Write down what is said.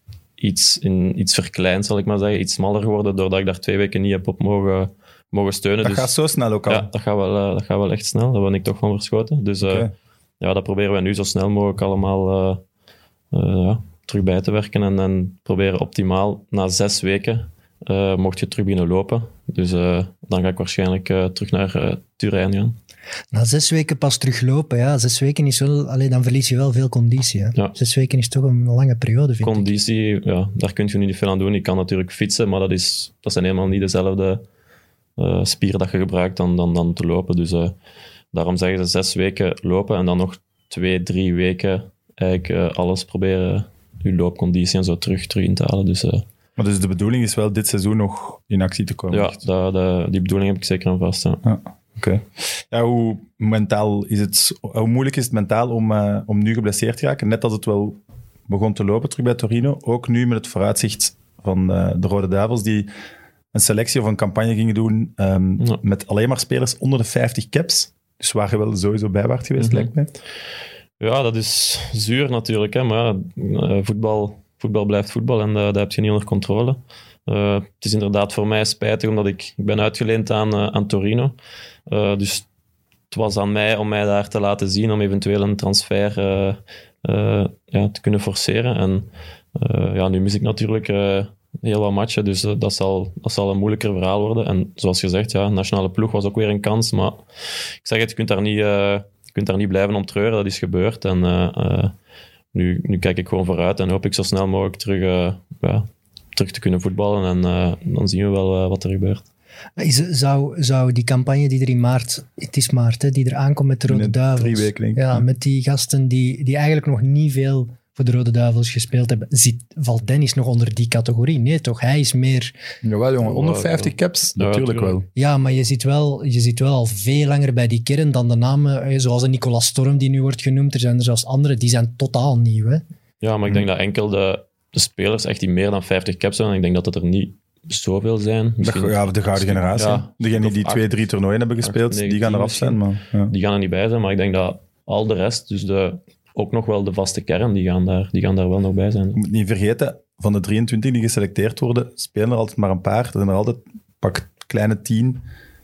iets, in, iets verkleind, zal ik maar zeggen. Iets smaller geworden, doordat ik daar twee weken niet heb op mogen, mogen steunen. Dat Dus- gaat zo snel ook al. ja, dat gaat, wel, eh, dat gaat wel echt snel. Daar ben ik toch van verschoten. Dus eh, Oké. ja, dat proberen we nu zo snel mogelijk allemaal eh, eh, ja, terug bij te werken. En dan proberen optimaal na zes weken eh, mocht je terug binnen lopen. Dus eh, dan ga ik waarschijnlijk eh, terug naar eh Turijn gaan. Na zes weken pas teruglopen, ja. Zes weken is wel... Allee, dan verlies je wel veel conditie, hè. Ja. Zes weken is toch een lange periode, vind ik. Conditie, ja, daar kun je nu niet veel aan doen. Je kan natuurlijk fietsen, maar dat, is, dat zijn helemaal niet dezelfde eh spieren dat je gebruikt dan, dan, dan te lopen. Dus eh, daarom zeggen ze zes weken lopen en dan nog twee, drie weken eigenlijk eh, alles proberen, je loopconditie en zo terug, terug in te halen. Dus eh, Maar dus de bedoeling is wel dit seizoen nog in actie te komen. ja, echt. da- da- die bedoeling heb ik zeker aan vast. ja. Ja, hoe, mentaal is het, hoe moeilijk is het mentaal om, eh, om nu geblesseerd te raken? Net als het wel begon te lopen terug bij Torino. Ook nu met het vooruitzicht van eh, de Rode Duivels, die een selectie of een campagne gingen doen ehm, Ja. met alleen maar spelers onder de 50 caps. Dus waar je wel sowieso bij waard geweest, Mhm. lijkt mij. Ja, dat is zuur natuurlijk. Hè, maar ja, eh, voetbal, voetbal blijft voetbal en eh, dat heb je niet onder controle. Eh, het is inderdaad voor mij spijtig, omdat ik, ik ben uitgeleend aan, eh, aan Torino. Eh, dus het was aan mij om mij daar te laten zien, om eventueel een transfer eh, eh, ja, te kunnen forceren. En eh, ja, nu mis ik natuurlijk eh, heel wat matchen, dus eh, dat, zal, dat zal een moeilijker verhaal worden. En zoals gezegd, ja, nationale ploeg was ook weer een kans, maar ik zeg het, je kunt daar niet, eh, je kunt daar niet blijven om treuren. Dat is gebeurd. En eh, eh, nu, nu kijk ik gewoon vooruit en hoop ik zo snel mogelijk terug, eh, ja, terug te kunnen voetballen. En eh, dan zien we wel eh, wat er gebeurt. Is, zou, zou die campagne die er in maart, het is maart, hè, die er aankomt met de Rode Binnen Duivels. drie weken, denk ik. Ja, Ja. met die gasten die, die eigenlijk nog niet veel voor de Rode Duivels gespeeld hebben. Zit, valt Dennis nog onder die categorie? Nee, toch? Hij is meer... Jawel, jongen. Onder Ja, 50 caps? Ja, natuurlijk wel. tuurlijk. Ja, maar je zit, wel, je zit wel al veel langer bij die kern dan de namen, eh, zoals de Nicolas Storm die nu wordt genoemd. Er zijn er zelfs anderen, die zijn totaal nieuw. Hè? Ja, maar ik Mm. denk dat enkel de, de spelers echt die meer dan 50 caps zijn. En ik denk dat dat er niet zoveel zijn. De, Misschien- ja, de gouden generatie. Ja. Degenen Of die acht, twee, drie toernooien hebben gespeeld, negen, die gaan tien eraf zijn. Maar, ja. Die gaan er niet bij zijn, maar ik denk dat al de rest, dus de, ook nog wel de vaste kern, die gaan daar, die gaan daar wel nog bij zijn. Je moet niet vergeten, van de 23 die geselecteerd worden, spelen er altijd maar een paar. Er zijn er altijd pak kleine tien